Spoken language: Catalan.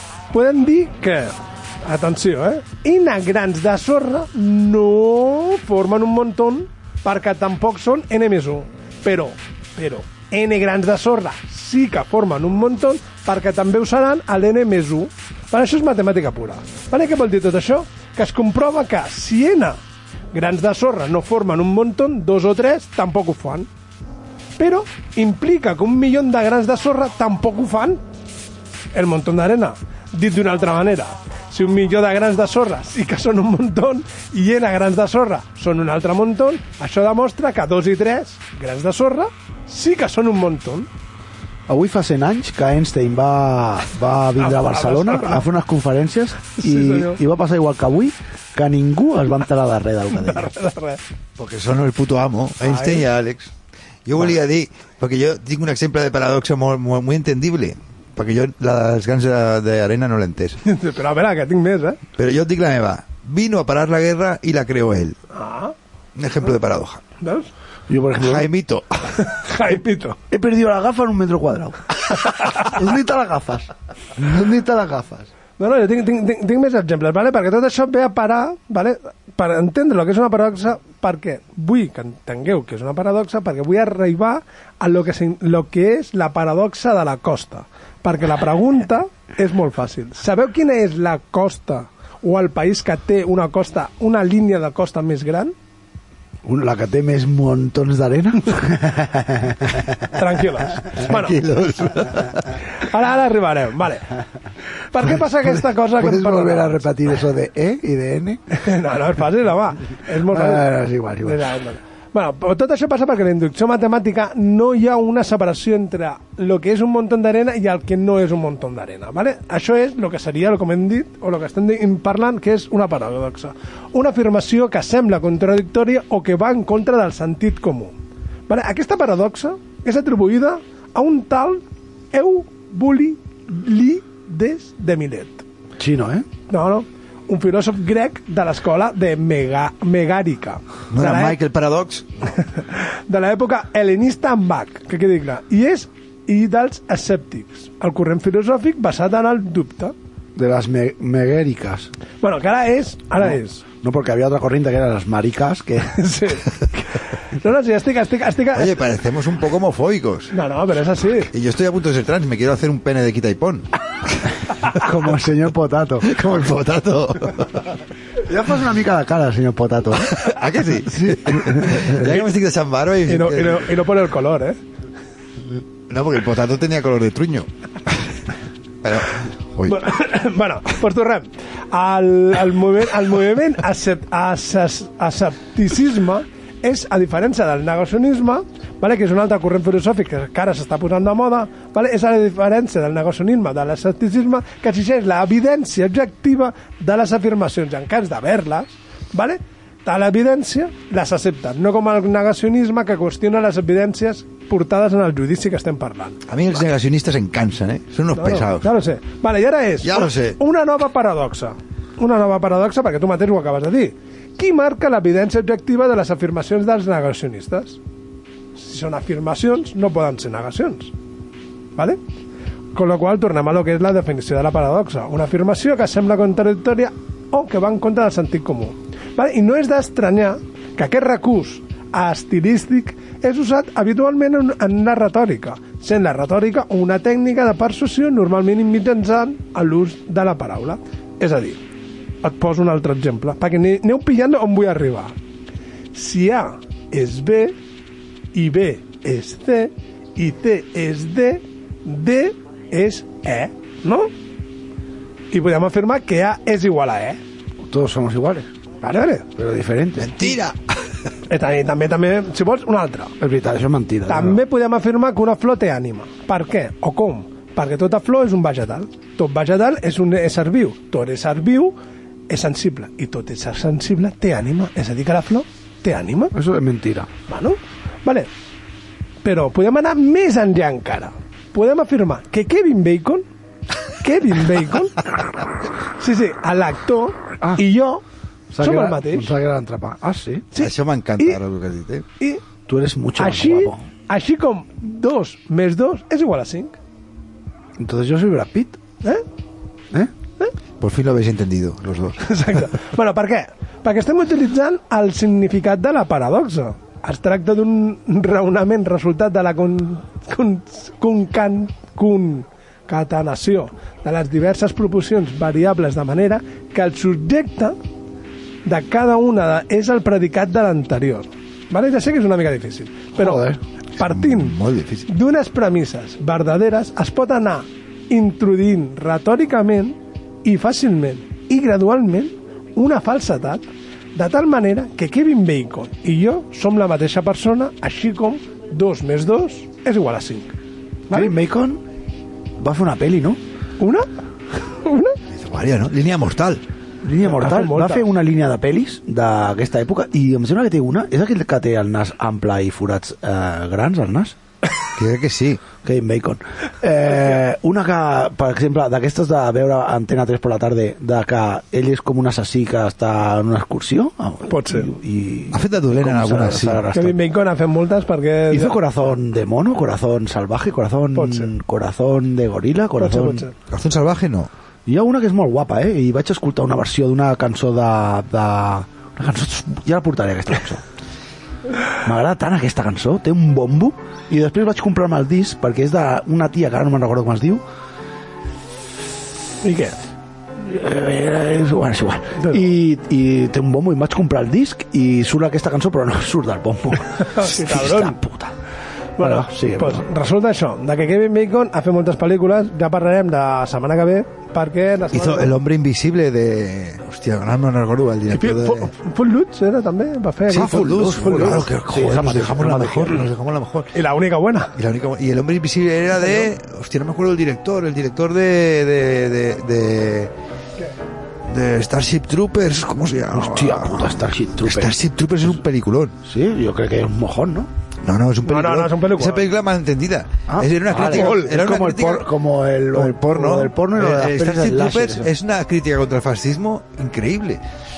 podem dir que, atenció, eh? N grans de sorra no formen un muntó perquè tampoc són N més 1. Però, però, N grans de sorra sí que formen un muntó perquè també ho seran a l'N més 1. Per això és matemàtica pura. Vale? Què vol dir tot això? Que es comprova que si N grans de sorra no formen un muntó, dos o tres tampoc ho fan. Però implica que un milió de grans de sorra tampoc ho fan el montón d'arena. Dit d'una altra manera, si un milió de grans de sorra sí que són un muntó i N grans de sorra són un altre muntó, això demostra que dos i tres grans de sorra sí que són un muntó. avui fa 100 anys que Einstein va, va vindre a Barcelona a fer unes conferències i, Sí, senyor. i va passar igual que avui, que ningú es va enterar de res del que deia. De res. Porque son el puto amo, Einstein y Alex. Yo volia dir, perquè jo tinc un exemple de paradoxa molt, molt, muy entendible, perquè jo les grans de- d'arena no l'he entès. Però a veure, que tinc més, eh? Però jo et dic la meva. Vino a parar la guerra y la creó él. Ah, Un ejemplo de paradoja. veus? Yo, por ejemplo, Jaimito. Jaipito. he perdido la gafa en un metro cuadrado. ¿Dónde están las gafas? ¿Dónde están las gafas? No, no, jo tinc, tinc, tinc, tinc més exemples, vale? perquè tot això ve a parar vale? per entendre el que és una paradoxa, perquè vull que entengueu que és una paradoxa, perquè vull arribar a lo que, lo que és la paradoxa de la costa. Perquè la pregunta és molt fàcil. Sabeu quina és la costa o el país que té una costa, una línia de costa més gran? Un- La que té més montons d'arena? Tranquil·los. Tranquilos. Ara, ara arribarem, vale. Per què passa aquesta cosa que ¿Puedes em parla volver a repetir eso de E y de N? No, no, és fàcil, home. És molt fàcil. Ah, és igual, igual. Bueno, però tot això passa perquè en la inducció matemàtica no hi ha una separació entre el que és un muntó d'arena i el que no és un muntó d'arena. ¿vale? Això és el que seria, com hem dit, o el que estem parlant, que és una paradoxa. Una afirmació que sembla contradictòria o que va en contra del sentit comú. ¿vale? Aquesta paradoxa és atribuïda a un tal Eubulides de Milet. Chino, ¿eh? No, no. Un filòsof grec de l'escola de Mega, Megàrica. No era l'è- Michael Paradox? de l'època helenista en Bach, que quedi clar. I és i dels escèptics, el corrent filosòfic basat en el dubte. De las me meguéricas. Bueno, que ara és, ara és. No, porque había otra corriente que eran las maricas, que... Sí. No, no, sí, estic, estic, estic... Oye, parecemos un poco homofóbicos. No, no, pero es así. Y yo estoy a punto de ser trans, me quiero hacer un pene de quita y pon. Como el señor Potato. Como el potato. Ya fas una mica de cara, señor Potato. ¿eh? ¿A que sí? Ya que me estic deixant barba y... I no, i, no, I no por el color, eh? No, porque el potato tenía color de truño. Pero... Uy. Bueno, pues tornem. El, el moviment, el moviment escepticisme és, a diferència del negacionisme, vale, que és un altre corrent filosòfic que, ara s'està posant de moda, vale, és a la diferència del negacionisme, de l'escepticisme, que exigeix l'evidència objectiva de les afirmacions, en cas d'haver-les, vale, de l'evidència les accepten, no com el negacionisme que qüestiona les evidències portades en el judici que estem parlant. A mí los negacionistas se encansan, ¿eh? Son unos No, no, pesados. Ja lo sé. Vale, i ara és Ja lo sé. una nova paradoxa. Una nova paradoxa, perquè tu mateix ho acabes de dir. Qui marca l'evidència objectiva de les afirmacions dels negacionistes? Si són afirmacions, no poden ser negacions. Vale? Con lo qual, tornem a lo que és la definició de la paradoxa. Una afirmació que sembla contradictòria o que va en contra del sentit comú. Vale? I no és d'estranyar que aquest recurs estilístic és usat habitualment en, en la retòrica, sent la retòrica una tècnica de persuasió normalment mitjançant l'ús de la paraula. És a dir, et poso un altre exemple, perquè aneu pillant on vull arribar. Si A és B, i B és C, i C és D, D és E, no? I podem afirmar que A és igual a E. Todos somos iguales, Vale, vale. pero diferentes. ¡Mentira! I també, també, també, si vols, una altra. És veritat, això és mentida. També podem afirmar que una flor té ànima. Per què? O com? Perquè tota flor és un vegetal. Tot vegetal és un ésser viu. Tot ésser viu és sensible. I tot ésser sensible té ànima. És a dir, que la flor té ànima. Eso es mentira. Bueno, vale. Però podem anar més enllà encara. Podem afirmar que Kevin Bacon, Kevin Bacon, sí, sí, l'actor Ah. i jo som el mateix. S'ha quedat entrapat. Ah, sí? Sí. Això m'encanta ara el que has dit, eh? I Tu eres mucho más així, guapo. així com 2 més 2 és igual a 5. Entonces yo soy Brad Pitt. Eh? ¿Eh? Por fin lo habéis entendido, los dos. Exacte. bueno, per què? Perquè estem utilitzant el significat de la paradoxa. Es tracta d'un raonament resultat de la con, con, concan, concatenació de les diverses proporcions variables de manera que el subjecte de cada una és el predicat de l'anterior. Vale? Ja sé que és una mica difícil, però Joder. partint d'unes premisses verdaderes es pot anar introduint retòricament i fàcilment i gradualment una falsetat de tal manera que Kevin Bacon i jo som la mateixa persona, així com 2 més 2 és igual a 5. Kevin Bacon va fer una peli, no? Una? Una? Hizo varias, ¿no? Línea mortal. Línia Va Mortal. Va moltes. fer una línia de pel·lis d'aquesta època i em sembla que té una. És aquell que té el nas ample i forats eh, grans, el nas? Crec que sí. Kevin Bacon. Eh, una que, per exemple, d'aquestes de veure Antena 3 per la tarda, de que ell és com un assassí que està en una excursió. Pot ser. I, Ha fet de dolent en s'ha- sí. Kevin Bacon ha fet moltes perquè... Hizo corazón de mono, corazón salvaje, corazón, corazón de gorila, Pot ser, corazón... pot ser. Corazón salvaje no. Hi ha una que és molt guapa, eh? I vaig escoltar una versió d'una cançó de... de... Una cançó... Ja la portaré, aquesta cançó. M'agrada tant aquesta cançó, té un bombo, i després vaig comprar-me el disc perquè és d'una tia que ara no me'n recordo com es diu, I què? eh, és, bueno, és igual. I, I té un bombo i em vaig comprar el disc i surt aquesta cançó però no surt del bombo. Cabron. de puta. Bueno, sí, pues, bueno. resulta això, de que Kevin Bacon ha fet moltes pel·lícules, ja parlarem de la setmana que ve, perquè... La Hizo que El hombre invisible de... Hostia, no me recuerdo el director de... Fu- Footloose era també, va fer... Sí, Ah, Footloose, Footloose. claro, que joder, nos dejamos la mejor, nos dejamos la mejor. Y la única buena. Y, la única, y el hombre invisible era de... Hostia, no me acuerdo el director, el director de... de, de, de de Starship Troopers, ¿cómo se llama? Hostia puta, Starship Troopers. Starship Troopers es un peliculón. Sí, yo creo que es un mojón, ¿no? No, no, es un No, no, no, es un. Esa película mal entendida. Ah, es era una vale. crítica. Era una como el por- como el- como el porno. lo del porno y lo de las Eh, Troopers es una crítica contra el fascismo increíble.